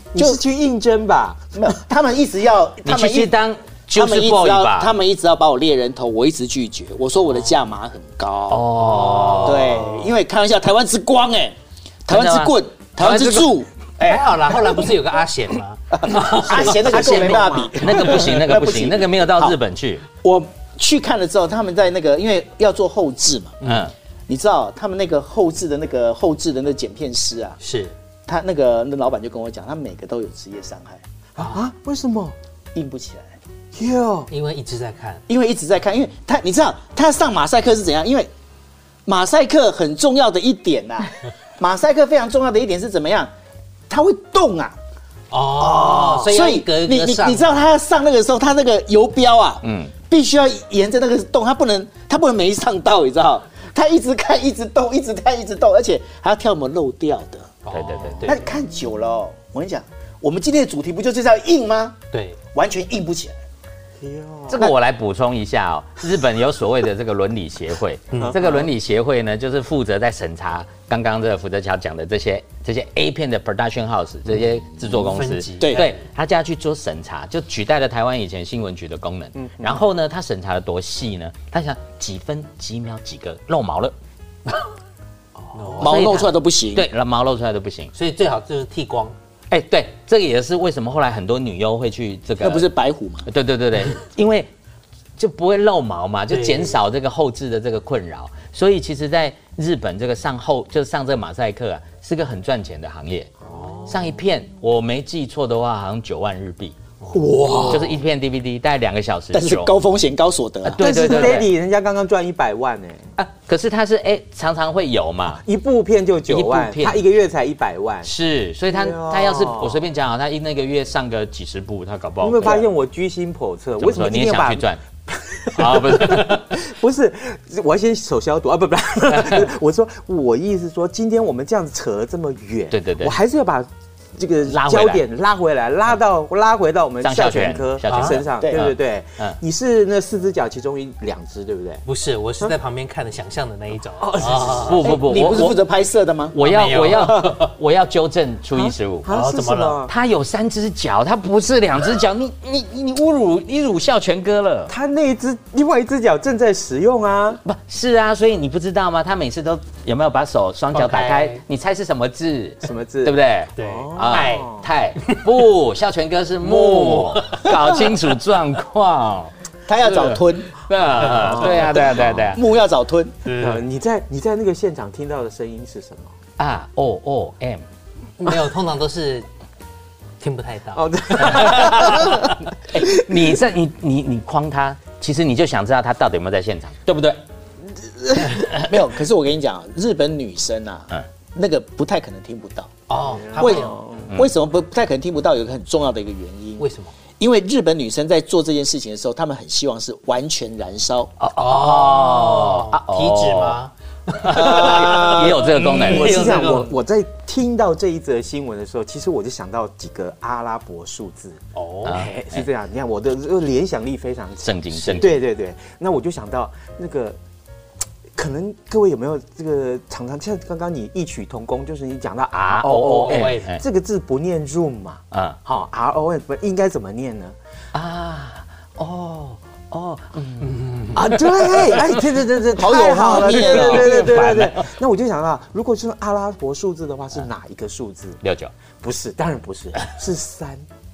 你是去应征吧？没有，他们一直要，你 他去们一去当他就们是一直 boy 要，吧，他们一直要把我猎人头，我一直拒绝。我说我的价码很高。哦，对，因为开玩笑，台湾之光哎、台真的吗湾之棍，台湾之柱，还好啦，后来不是有个阿贤吗？阿贤那个啊跟我没办法比。 那个不行，那那个不不行，行那个没有到日本去，我去看了之后，他们在那个因为要做后置嘛，嗯，你知道他们那个后置的那个后置的那剪片师啊，是他那个那老板就跟我讲，他每个都有职业伤害，啊？为什么？硬不起来，哟，因为一直在看，因为一直在看，因为他你知道他上马赛克是怎样？因为马赛克很重要的一点 呐、啊，马赛克非常重要的一点是怎么样？它会动啊。哦，所以要一格一你格你上，你知道他上那个时候，他那个游标啊，嗯嗯，必须要沿着那个洞，他不能他不能没上到，你知道？ 他一直看，一直动，一直看，一直动，而且还要挑我们漏掉的。对对对对那。你看久了、哦，我跟你讲，我们今天的主题不就是要硬吗？对，完全硬不起来。这个我来补充一下哦，日本有所谓的这个伦理协会， 这个伦理协会呢，就是负责在审查刚刚这个福泽桥讲的这些这些 A 片的 production house 这些制作公分司级，对对，他就要去做审查，就取代了台湾以前新闻局的功能。然后呢，他审查的多细呢？他想几分几秒几个漏毛了，哦毛弄出来都不行。对，毛露出来都不行。所以最好就是剃光，哎，对，这个也是为什么后来很多女优会去这个，那不是白虎吗？对对对对， 因为就不会漏毛嘛，就对减少这个后置的这个困扰。所以其实，在日本这个上后就是上这个马赛克啊，是个很赚钱的行业。哦上一片我没记错的话，好像九万日币，哇，就是一片 DVD 大概两个小时但是左右高风险高所得、啊啊。对对对但是对 Daddy 人家刚刚赚一百万哎、啊，可是它是哎、常常会有嘛。一部片就九一万部，片他一个月才一百万。是，所以他对哦他要是我随便讲啊，他一那个月上个几十部，他搞不好你有没有发现我居心叵测？哦啊怎么为什说么你一也定要想把去？赚？啊，不是，不是，我要先手消毒啊！不不，我说 我意思说，今天我们这样扯这么远，对对对我还是要把这个拉回来嗯焦点拉回来，拉到拉回到我们张哮孝全全科孝全身上，对对对对嗯。你是那四只脚其中一两只，对不对？不是，我是在旁边看的，想象的那一种。哦不不哎不，你我不是我负责拍摄的吗？我啊没有要我要 我要纠正初一十五，哦啊，是怎么什了么？他有三只脚，他不是两只脚，你你你你侮辱你辱笑全哥了。他那一只另外一只脚正在使用啊，不是啊，所以你不知道吗？他每次都有没有把手双脚打放开开？你猜是什么字？什么字？对不？对？对，太爱太不，孝全哥是木，搞清楚状 况。他要找吞，啊对啊，对啊，对啊，对啊木要找 吞，呃，你在你在那个现场听到的声音是什么？啊，O O M，没有，通常都是听不太到。哦，对 哎，你这你你你框他，其实你就想知道他到底有没有在现场，对不对？没有。可是我跟你讲，日本女生啊，哎嗯那个不太可能听不到。哦，他为会有嗯为什么不不太可能听不到？有一个很重要的一个原因，为什么？因为日本女生在做这件事情的时候，她们很希望是完全燃烧，哦，体脂吗？也有这个功 能。嗯我有是这这样，个我我在听到这一则新闻的时候，其实我就想到几个阿拉伯数字，哦，哎是这样。你看我的这个联想力非常强，圣经圣经，对对对。那我就想到那个，可能各位有没有这个常常像刚刚你异曲同工，就是你讲到 R O O R O O M M 这个字不念 room 嘛，啊好 R O M 应该怎么念呢？啊哦哦，啊，对，哎，对对对对，好有太好了，画对面对哦对对对对对。那我就想到，如果是用阿拉伯数字的话，是哪一个数字？六九不是，当然不是，是三